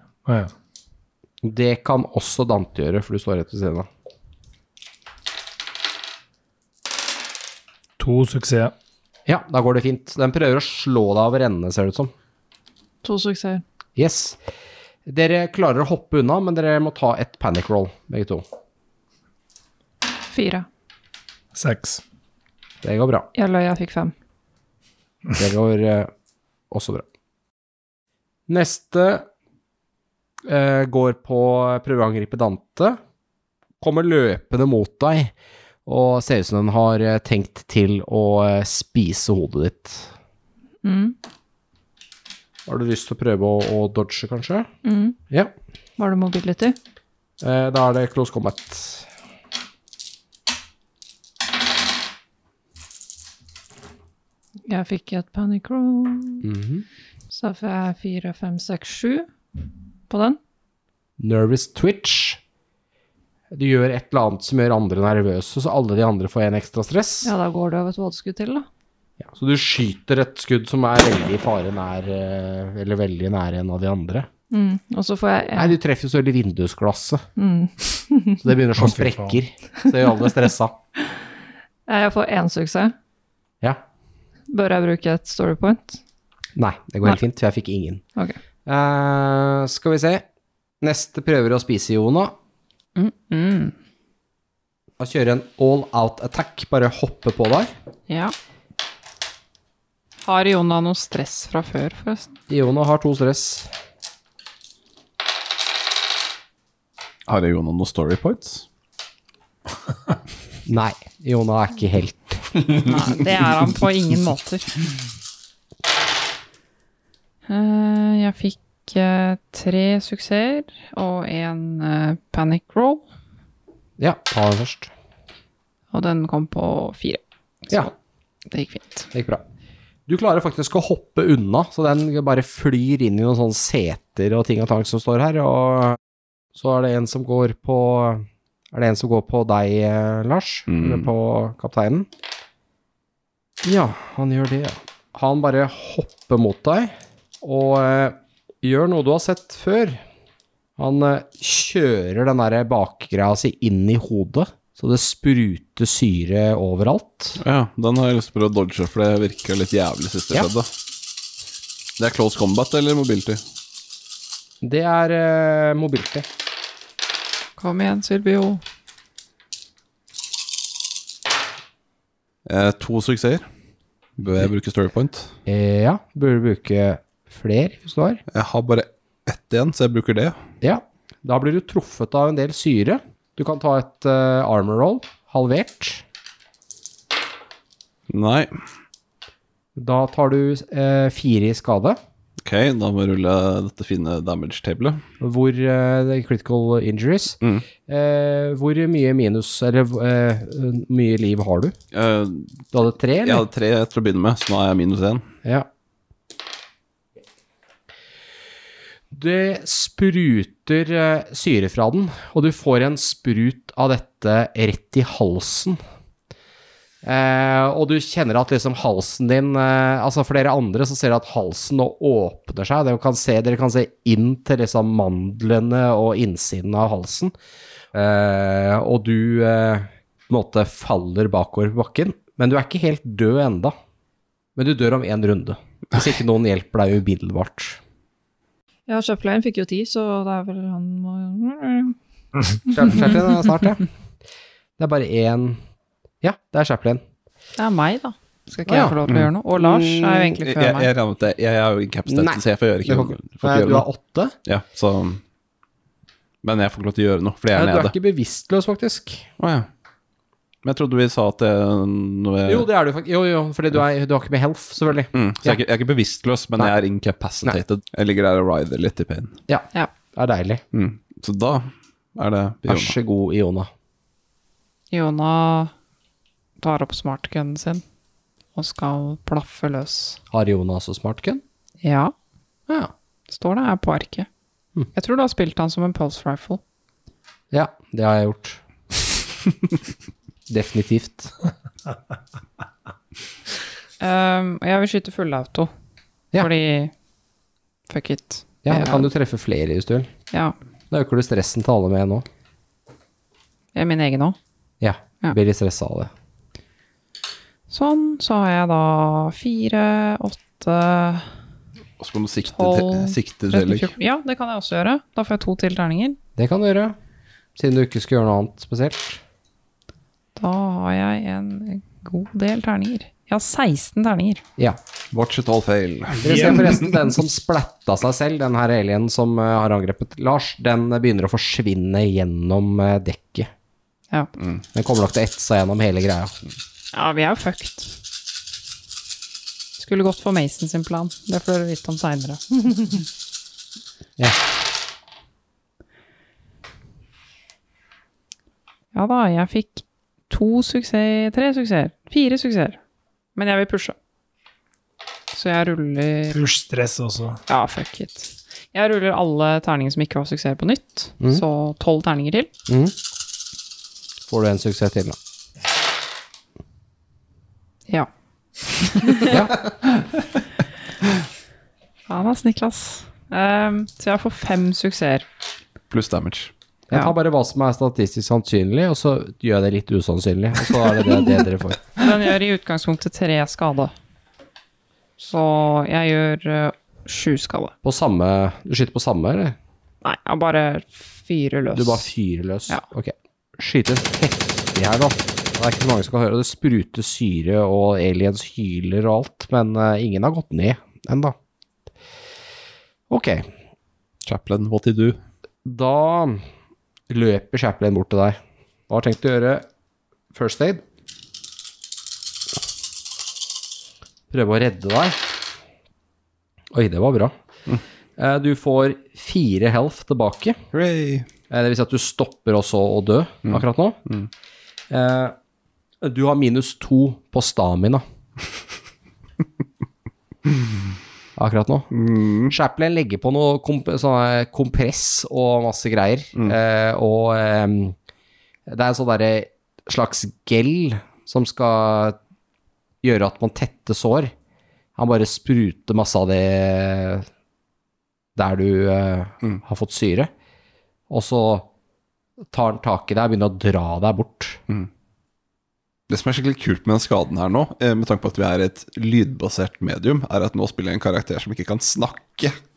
Å ja. Det kan også Dante gjøre, for du står rett ved siden av. To suksesser. Ja, da går det fint. Den prøver å slå deg over ende, ser det ut som. To suksesser. Yes. Dere klarer å hoppe unna, men dere må ta et panic roll, begge to. Fire. Seks. Det går bra. Jeg løy, jeg fikk fem. Det går eh, også bra. Neste eh, går på prøve å angripe Dante. Kommer løpende mot deg og ser ut som den har eh, tenkt til å eh, spise hodet ditt. Mm. Har du lyst til å prøve å, å dodge, kanskje? Mm. Ja. Var det mobility? Eh, Da er det close combat. Jeg fikk et panic roll. Mhm. Så får jeg fire, fem, seks, sju på den. Nervous twitch. Du gjør et eller annet som gjør andre nervøse, så alle de andre får en ekstra stress. Ja, da går det over et vådeskudd til, da. Ja, så du skyter et skudd som er veldig i fare nær eh, Eller veldig nær en av de andre. Mm. Og så får jeg Nei, du treffer jo så veldig vindusglasset, mm. så det begynner å slå Å, fy faen. sprekker. Så gjør alle stressa. Jeg får én suksess. Ja. Bør jeg bruke et story point? Nei, det går helt fint. for Jeg fikk ingen. Ok. Eh, skal vi se. Neste prøver å spise Jona. Mm. Da kjører en all out attack. Bare hoppe på deg. Ja. Har Jonna noe stress fra før, forresten? Jona har to stress. Har jeg Jonan noen story points? Nei, Jona er ikke helt Nei, det er han på ingen måter. Eh, Jeg fikk eh, tre suksesser og en eh, panic roll, Ja, ta den først. og den kom på fire. Ja, Det gikk fint. det gikk bra. Du klarer faktisk å hoppe unna, så den bare flyr inn i noen sånne seter og ting og tang som står her, og så er det en som går på Er det en som går på deg, eh, Lars? Mm. Eller på kapteinen? Ja, han gjør det, ja. Han bare hopper mot deg og eh, gjør noe du har sett før. Han eh, kjører den der bakgreia si inn i hodet, så det spruter syre overalt. Ja, den har jeg lyst til å dodge, for det virker litt jævlig sist det Ja. skjedde. Det er close combat eller mobility? Det er uh, mobility. Kom igjen, Sylvio. Eh, to suksesser. Bør jeg bruke story point? Eh, ja, burde du bruke flere hvis du har. Jeg har bare ett igjen, så jeg bruker det. Ja. Da blir du truffet av en del syre. Du kan ta et eh, armor roll, halvert. Nei. Da tar du eh, fire i skade, Ok, da må jeg rulle dette fine damage-tablet. hvor eh, det er critical injuries. Mm. Eh, hvor mye minus, eller eh, mye liv har du? Eh, Du hadde tre, jeg eller? hadde tre til å begynne med, så nå er jeg minus én. Ja. Det spruter eh, syre fra den, og du får en sprut av dette rett i halsen. Eh, og du kjenner at liksom halsen din eh, Altså for dere andre så ser dere at halsen nå åpner seg. Dere kan se, dere kan se inn til liksom mandlene og innsiden av halsen. Eh, og du eh, på en måte faller bakover på bakken. Men du er ikke helt død enda. Men du dør om én runde. Hvis ikke noen hjelper deg umiddelbart. Ja, Chaplin fikk jo ti, så det er vel han må Chaplin er snart, ja. Det er bare én Ja, det er Chaplin. Det er meg, da. Skal Å, ikke ja. Mm. jeg få lov til å gjøre noe? Og Lars er jo egentlig før jeg, meg. jeg, regner med at jeg, jeg er jo Nei. incapstated, så jeg får gjøre Du, ikke, får, får ikke nei, gjøre du har noe. åtte. Ja, så Men jeg får ikke lov til å gjøre noe, fordi jeg Nei, er du er nede. ikke bevisstløs, faktisk. Å ja. Men jeg trodde vi sa at eh, jeg, når jeg, Jo, det er du faktisk. Jo, jo, fordi du, er, du har ikke med health, selvfølgelig. mm, Så jeg, er ikke- jeg er ikke bevisstløs, men Nei. jeg er incapacitated. Jeg ligger der og rider litt i pain. Ja. Det er deilig. Mm. Så da er det Vær Biona. så god, Iona. Jonna tar opp smartgunnen sin og skal plaffe løs. Har Iona også smartgun? Ja, Ja. står det her på arket. Mm. Jeg tror du har spilt han som en pulse rifle. ja. Det har jeg gjort. Definitivt. Ehm, og jeg vil skyte fullauto, Ja. fordi fuck it. Ja, Jeg- kan du treffe flere hvis du vil. ja, Da øker du stressen til alle med nå. jeg er min egen òg. Ja. Ja. Blir litt stressa av det. Sånn, så har jeg da fire, åtte Og så kan du sikte, Tolv, til- sikte tretten, tillegg. fjorten. Ja, det kan jeg også gjøre. Da får jeg to til terninger. Det kan du gjøre, siden du ikke skal gjøre noe annet spesielt. Da har jeg en god del terninger. Jeg har 16 terninger. Ja. Watch it all fail. Dere ser forresten den som splatta seg selv, den her alienen som eh, har angrepet Lars, den eh, begynner å forsvinne gjennom eh, dekket. Ja, Den kommer nok til å etse seg gjennom hele greia. ja vi er jo fucked. Skulle gått for Mason sin plan. Det får dere vite om seinere. Ja. Ja da, jeg fikk to suksess, tre suksesser, fire suksesser. Men jeg vil pushe. Så jeg ruller Push stress også. Ja, fuck it. Jeg ruller alle terninger som ikke var suksess, på nytt. Så tolv terninger til. Mm. Får du en suksess til, da. Ja. Ja. Faen ass, Niklas. Ehm, så jeg får fem suksesser. Pluss damage. Jeg tar bare hva som er statistisk sannsynlig, og så gjør jeg det litt usannsynlig. Og så er det det, det dere får. Den gjør i utgangspunktet tre skade. Så jeg gjør eh, sju skade. På samme Du skyter på samme, eller? Nei, jeg bare fyrer løs. Du bare fyrer løs? Ja. Ok. Skytes heftig her, da. Det er ikke så mange som kan høre. Det spruter syre, og aliens hyler og alt, men eh, ingen har gått ned ennå. Ok, Chaplain, what did you do? da løper Chaplin bort til deg. Da har jeg tenkt å gjøre first aid. Prøve å redde deg. Oi, det var bra. Eh, Du får fire health tilbake. Hooray! Eh, Det vil si at du stopper også å dø akkurat nå. Eh, du har minus to på stamina. akkurat nå. Chaplin legger på noe komp sånne kompress og masse greier. Eh, og ehm, det er en sånn derre slags gel som skal gjøre at man tetter sår. Han bare spruter masse av det der du eh, har fått syre. Og så tar han tak i deg og begynner å dra deg bort. Det som er skikkelig kult med den skaden her nå, eh, med tanke på at vi er et lydbasert medium, er at nå spiller jeg en karakter som ikke kan snakke.